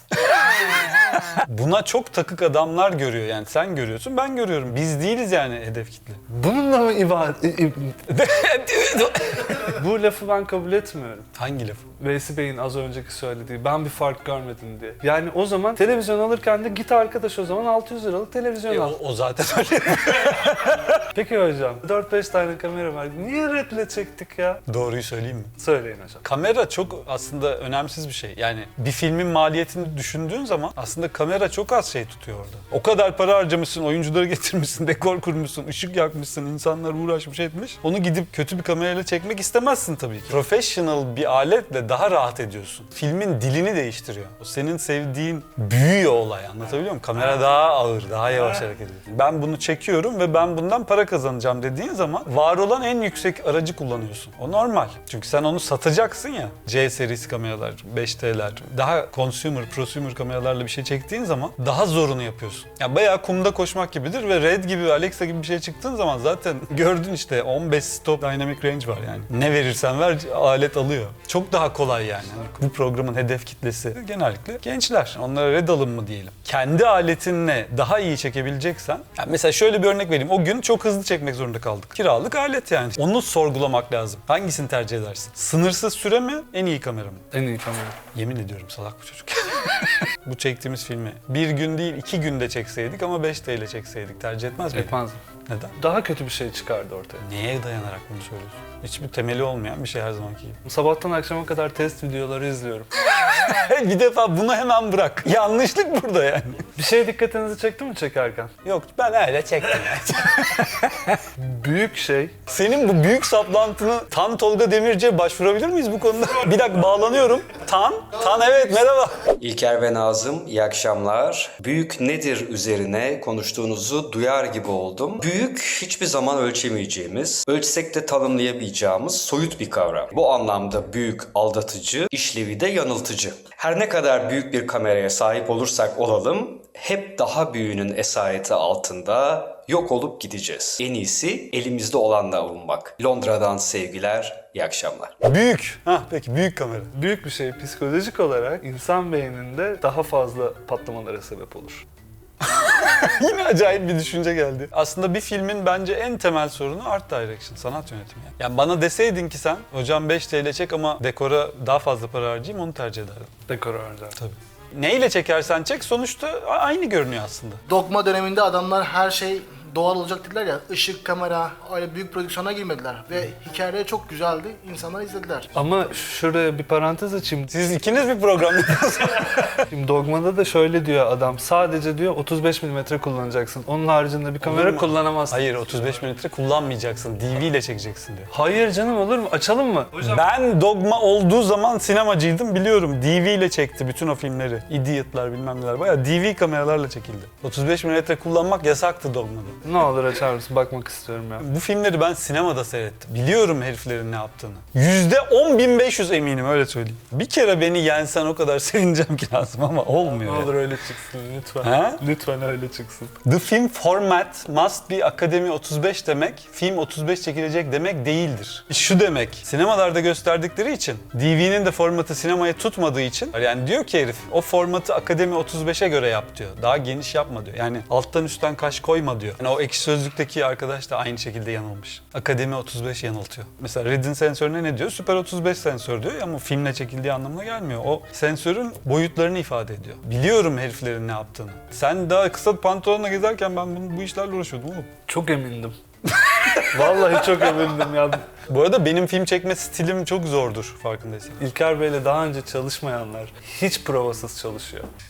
Buna çok takık adamlar görüyor yani. Sen görüyorsun, ben görüyorum. Biz değiliz yani hedef kitle. Bununla mı ibadet... Bu lafı ben kabul etmiyorum. Hangi lafı? Veysi Bey'in az önceki söylediği ben bir fark görmedim diye. Yani o zaman televizyon alırken de git arkadaş o zaman 600 liralık televizyon E, al. o, o zaten öyle. Peki hocam 4-5 tane kamera var. Niye redle çektik ya? Doğruyu söyleyeyim mi? Söyleyin hocam. Kamera çok aslında önemsiz bir şey. Yani bir filmin maliyetini düşündüğün zaman aslında kamera çok az şey tutuyor orada. O kadar para harcamışsın, oyuncuları getirmişsin, dekor kurmuşsun, ışık yakmışsın, insanlar uğraşmış etmiş. Onu gidip kötü bir kamerayla çekmek istemezsin tabii ki. Professional bir aletle daha rahat ediyorsun. Filmin dilini değiştiriyor. O senin sevdiğin büyüyor olay anlatabiliyor muyum? Kamera daha ağır, daha yavaş hareket ediyor. Ben bunu çekiyorum ve ben bundan para kazanacağım dediğin zaman var olan en yüksek aracı kullanıyorsun. O normal. Çünkü sen onu satacaksın ya. C serisi kameralar, 5T'ler, daha consumer, prosumer kameralarla bir şey çektiğin zaman daha zorunu yapıyorsun. Ya bayağı kumda koşmak gibidir ve Red gibi, Alexa gibi bir şey çıktığın zaman zaten gördün işte 15 stop dynamic range var yani. Ne verirsen ver alet alıyor. Çok daha kolay yani. Hani bu programın hedef kitlesi genellikle gençler. Onlara Red alın mı diyelim. Kendi aletinle daha iyi çekebileceksen, yani mesela şöyle bir örnek vereyim. O gün çok hızlı çekmek zorunda kaldık. Kiralık alet yani. Onu sorgulamak lazım. Hangisini tercih edersin? Sınırsız süre mi, en iyi kamera mı? En iyi kamera. Yemin ediyorum salak bu çocuk. bu çektiğimiz filmi bir gün değil iki günde çekseydik ama 5 TL çekseydik tercih etmez miydin? Etmezdim. Neden? Daha kötü bir şey çıkardı ortaya. Neye dayanarak bunu söylüyorsun? Hiçbir temeli olmayan bir şey her zamanki gibi. Sabahtan akşama kadar test videoları izliyorum. bir defa bunu hemen bırak. Yanlışlık burada yani. Bir şey dikkatinizi çekti mi çekerken? Yok ben öyle çektim. Büyük şey Senin bu büyük saplantını Tan Tolga Demirci'ye başvurabilir miyiz bu konuda? bir dakika bağlanıyorum. Tan, Tan evet merhaba. İlker ve Nazım iyi akşamlar. Büyük nedir üzerine konuştuğunuzu duyar gibi oldum. Büyük hiçbir zaman ölçemeyeceğimiz, ölçsek de tanımlayamayacağımız soyut bir kavram. Bu anlamda büyük aldatıcı, işlevi de yanıltıcı. Her ne kadar büyük bir kameraya sahip olursak olalım, hep daha büyüğünün esareti altında yok olup gideceğiz. En iyisi elimizde olanla avunmak. Londra'dan sevgiler, iyi akşamlar. Büyük. Ha peki büyük kamera. büyük bir şey psikolojik olarak insan beyninde daha fazla patlamalara sebep olur. Yine acayip bir düşünce geldi. Aslında bir filmin bence en temel sorunu art direction, sanat yönetimi. Yani. yani bana deseydin ki sen hocam 5 TL çek ama dekora daha fazla para harcayayım onu tercih ederdim. Dekor harcar. Tabii. Neyle çekersen çek sonuçta aynı görünüyor aslında. Dogma döneminde adamlar her şey doğal olacak dediler ya. ışık, kamera, öyle büyük prodüksiyona girmediler. Ve hikayeleri çok güzeldi. İnsanlar izlediler. Ama şuraya bir parantez açayım. Siz ikiniz bir program Şimdi Dogma'da da şöyle diyor adam. Sadece diyor 35 mm kullanacaksın. Onun haricinde bir kamera mu? kullanamazsın. Hayır 35 milimetre kullanmayacaksın. DV ile çekeceksin diyor. Hayır canım olur mu? Açalım mı? Ben dogma olduğu zaman sinemacıydım biliyorum. DV ile çekti bütün o filmleri. Idiot'lar bilmem neler. Bayağı DV kameralarla çekildi. 35 milimetre kullanmak yasaktı dogmada. Ne olur açar mısın? Bakmak istiyorum ya. Bu filmleri ben sinemada seyrettim. Biliyorum heriflerin ne yaptığını. %10.500 eminim öyle söyleyeyim. Bir kere beni yensen o kadar sevineceğim ki lazım ama olmuyor. Ne olur öyle çıksın lütfen. Ha? Lütfen öyle çıksın. The film format must be Akademi 35 demek, film 35 çekilecek demek değildir. Şu demek, sinemalarda gösterdikleri için, DV'nin de formatı sinemaya tutmadığı için, yani diyor ki herif, o formatı Akademi 35'e göre yap diyor. Daha geniş yapma diyor. Yani alttan üstten kaş koyma diyor. Yani o ekşi sözlükteki arkadaş da aynı şekilde yanılmış. Akademi 35 yanıltıyor. Mesela Red'in sensörüne ne diyor? Süper 35 sensör diyor ama filmle çekildiği anlamına gelmiyor. O sensörün boyutlarını ifade ediyor. Biliyorum heriflerin ne yaptığını. Sen daha kısa pantolonla gezerken ben bu, bu işlerle uğraşıyordum oğlum. Çok emindim. Vallahi çok emindim ya. Bu arada benim film çekme stilim çok zordur farkındaysan. İlker Bey'le daha önce çalışmayanlar hiç provasız çalışıyor.